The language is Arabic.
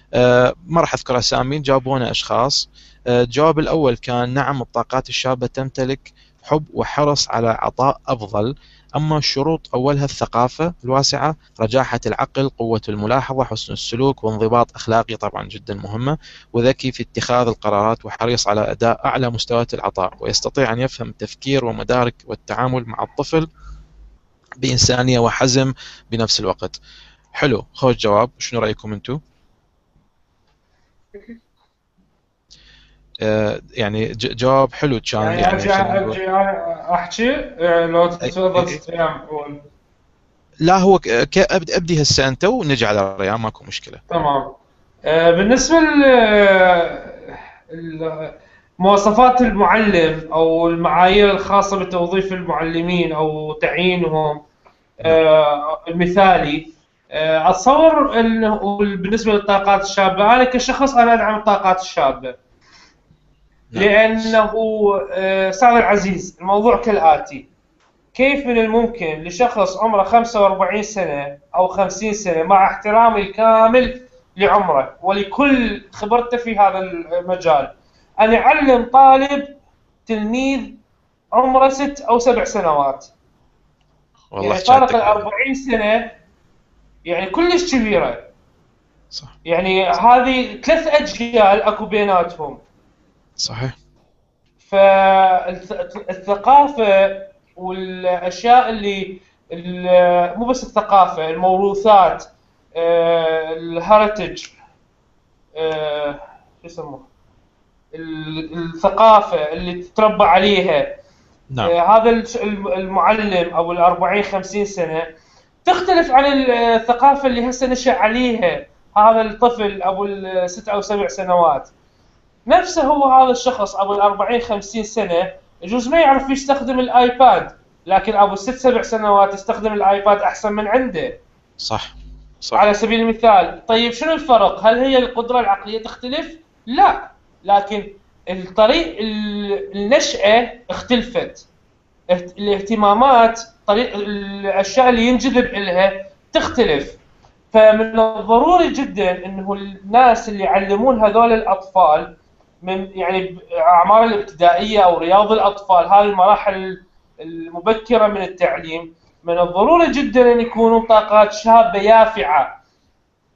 ما راح أذكر أسامي جاوبونا أشخاص. الجواب الأول كان نعم الطاقات الشابة تمتلك حب وحرص على عطاء أفضل أما الشروط أولها الثقافة الواسعة رجاحة العقل قوة الملاحظة حسن السلوك وانضباط أخلاقي طبعا جدا مهمة وذكي في اتخاذ القرارات وحريص على أداء أعلى مستويات العطاء ويستطيع أن يفهم التفكير ومدارك والتعامل مع الطفل بإنسانية وحزم بنفس الوقت. حلو خوش جواب. شنو رأيكم أنتم؟ آه، يعني جواب حلو كان يعني, يعني أحكي آه، لو تفضل لا هو أبدي هسه أنت ونجي على الريان ماكو مشكلة. تمام. آه، بالنسبة مواصفات المعلم أو المعايير الخاصة بتوظيف المعلمين أو تعيينهم المثالي أتصور إنه بالنسبة للطاقات الشابة أنا كشخص أنا أدعم الطاقات الشابة. لأنه آه، أستاذ العزيز الموضوع كالآتي. كيف من الممكن لشخص عمره 45 سنة أو 50 سنة مع احترامي الكامل لعمره ولكل خبرته في هذا المجال أن يعلم طالب تلميذ عمره ست أو سبع سنوات. والله يعني فارق ال 40 سنة يعني كلش كبيرة. صح. يعني هذه ثلاث أجيال أكو بيناتهم. صحيح. فالثقافة والأشياء اللي مو بس الثقافة الموروثات آه، الهرتج آه، شو يسموه؟ الثقافة اللي تتربى عليها. نعم. آه، هذا المعلم أو ال 40 50 سنة تختلف عن الثقافة اللي هسه نشأ عليها هذا الطفل أبو الست أو سبع سنوات. نفسه هو هذا الشخص أبو ال 40 50 سنة. يجوز ما يعرف يستخدم الآيباد لكن أبو ست سبع سنوات يستخدم الآيباد أحسن من عنده. صح. صح. على سبيل المثال طيب شنو الفرق؟ هل هي القدرة العقلية تختلف؟ لا. لكن الطريق النشأة اختلفت. الاهتمامات طريق الأشياء اللي ينجذب لها تختلف. فمن الضروري جدا إنه الناس اللي يعلمون هذول الأطفال من يعني اعمار الابتدائية أو رياض الأطفال هذه المراحل المبكرة من التعليم. من الضروري جدا أن يكونوا طاقات شابة يافعة.